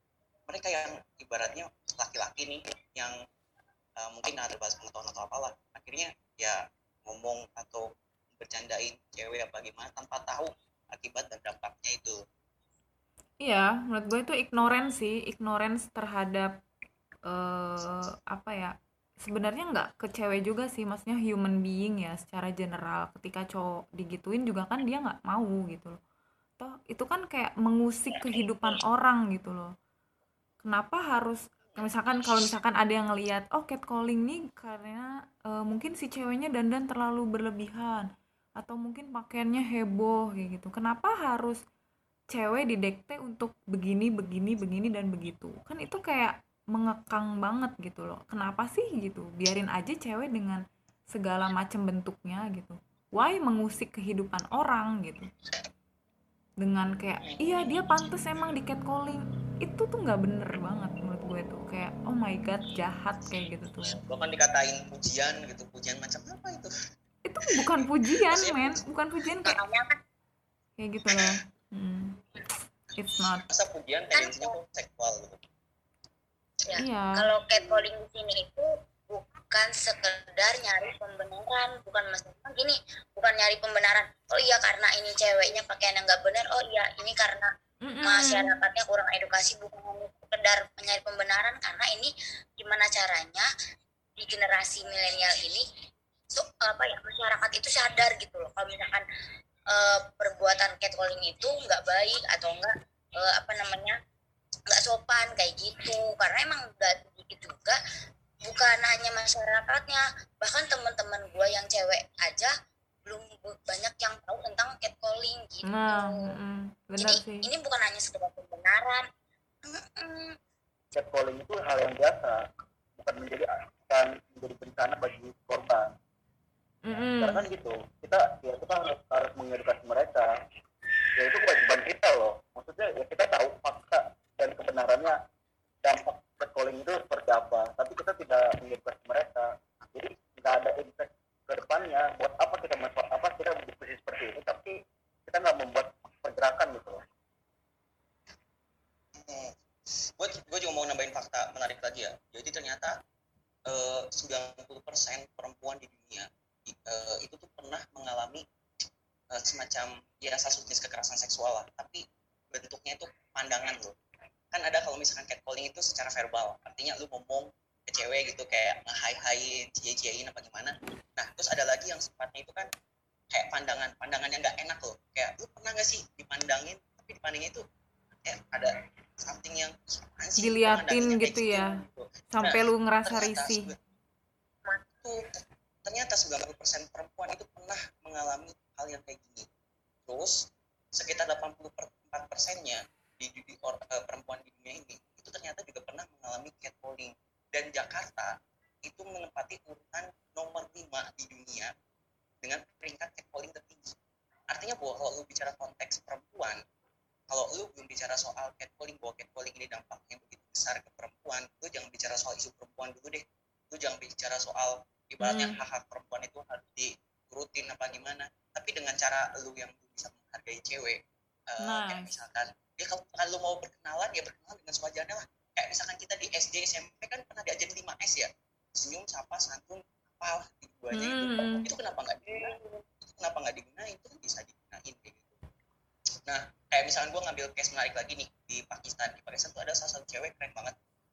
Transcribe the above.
Mereka yang ibaratnya laki-laki nih yang uh, mungkin ada bahas pengetahuan atau apalah. Akhirnya ya ngomong atau bercandain cewek apa gimana tanpa tahu akibat dan dampaknya itu Iya, menurut gue itu ignorance sih, ignorance terhadap eh apa ya? Sebenarnya nggak ke cewek juga sih, maksudnya human being ya secara general. Ketika cowok digituin juga kan dia nggak mau gitu loh. Toh itu kan kayak mengusik kehidupan orang gitu loh. Kenapa harus misalkan kalau misalkan ada yang ngelihat oh catcalling nih karena eh, mungkin si ceweknya dandan terlalu berlebihan atau mungkin pakaiannya heboh kayak gitu. Kenapa harus cewek didekte untuk begini begini begini dan begitu. Kan itu kayak mengekang banget gitu loh. Kenapa sih gitu? Biarin aja cewek dengan segala macam bentuknya gitu. Why mengusik kehidupan orang gitu? Dengan kayak iya dia pantas emang di catcalling. Itu tuh nggak bener banget menurut gue tuh. Kayak oh my god jahat kayak gitu tuh. Bahkan dikatain pujian gitu. Pujian macam apa itu? Itu bukan pujian men. Bukan pujian kayak kayak gitu loh Hmm. it's not. Masa pujian tendensinya kok seksual gitu. Ya iya. kalau catcalling di sini itu bukan sekedar nyari pembenaran bukan maksudnya gini bukan nyari pembenaran. Oh iya karena ini ceweknya pakaian yang nggak benar. Oh iya ini karena Mm-mm. masyarakatnya kurang edukasi bukan hanya sekedar mencari pembenaran karena ini gimana caranya di generasi milenial ini so, apa ya masyarakat itu sadar gitu loh. Kalau misalkan eh, perbuatan catcalling itu nggak baik atau enggak eh, apa namanya nggak sopan kayak gitu karena emang nggak sedikit juga bukan hanya masyarakatnya bahkan teman-teman gue yang cewek aja belum banyak yang tahu tentang catcalling gitu Nah, mm, benar jadi sih. ini bukan hanya sekedar pembenaran Mm-mm. catcalling itu hal yang biasa bukan menjadi bukan menjadi bencana bagi korban Mm-mm. karena kan gitu kita ya kita harus harus mengedukasi mereka ya itu kewajiban kita loh maksudnya ya kita tahu fakta dan kebenarannya dampak catcalling itu seperti apa tapi kita tidak mengedukasi mereka jadi nggak ada impact ke depannya buat apa kita men- apa kita berdiskusi seperti ini tapi kita nggak membuat pergerakan gitu loh gue gue juga mau nambahin fakta menarik lagi ya jadi ternyata eh, 90% perempuan di dunia i- eh, itu tuh pernah mengalami eh, semacam ya salah satu jenis kekerasan seksual lah tapi bentuknya itu pandangan loh kan ada kalau misalkan catcalling itu secara verbal artinya lu ngomong ke cewek gitu kayak nge-hai-hain, cie-ciein apa gimana nah terus ada lagi yang sifatnya itu kan kayak pandangan pandangan yang nggak enak loh kayak lu pernah nggak sih dipandangin tapi dipandangnya itu kayak ada something yang "Ih, apaan sih Diliatin gitu ya. gitu." Sampai lu ngerasa risih. sebe- itu ter- ternyata 90% perempuan itu pernah mengalami hal yang kayak gini terus sekitar 84 persennya di, di, di or- eh, perempuan di dunia ini itu ternyata juga pernah mengalami catcalling dan Jakarta itu menempati urutan nomor 5 di dunia dengan peringkat catcalling tertinggi artinya bahwa kalau lu bicara konteks perempuan kalau lu belum bicara soal catcalling bahwa catcalling ini dampaknya begitu besar ke perempuan lu jangan bicara soal isu perempuan dulu deh lu jangan bicara soal ibaratnya Hmm. hak-hak perempuan itu harus diturutin apa gimana tapi dengan cara lu yang belum bisa menghargai cewek eh, kayak Nice. misalkan ya kalau kalau lu mau berkenalan ya berkenalan dengan sewajarnya lah kayak misalkan kita di SD SMP kan pernah diajarin 5 S ya senyum sapa santun apa di duanya itu Hmm. itu kenapa nggak digunain itu kenapa nggak digunain itu kan bisa digunain kayak gitu nah kayak misalkan gue ngambil case menarik lagi nih di Pakistan di Pakistan tuh ada salah satu cewek keren banget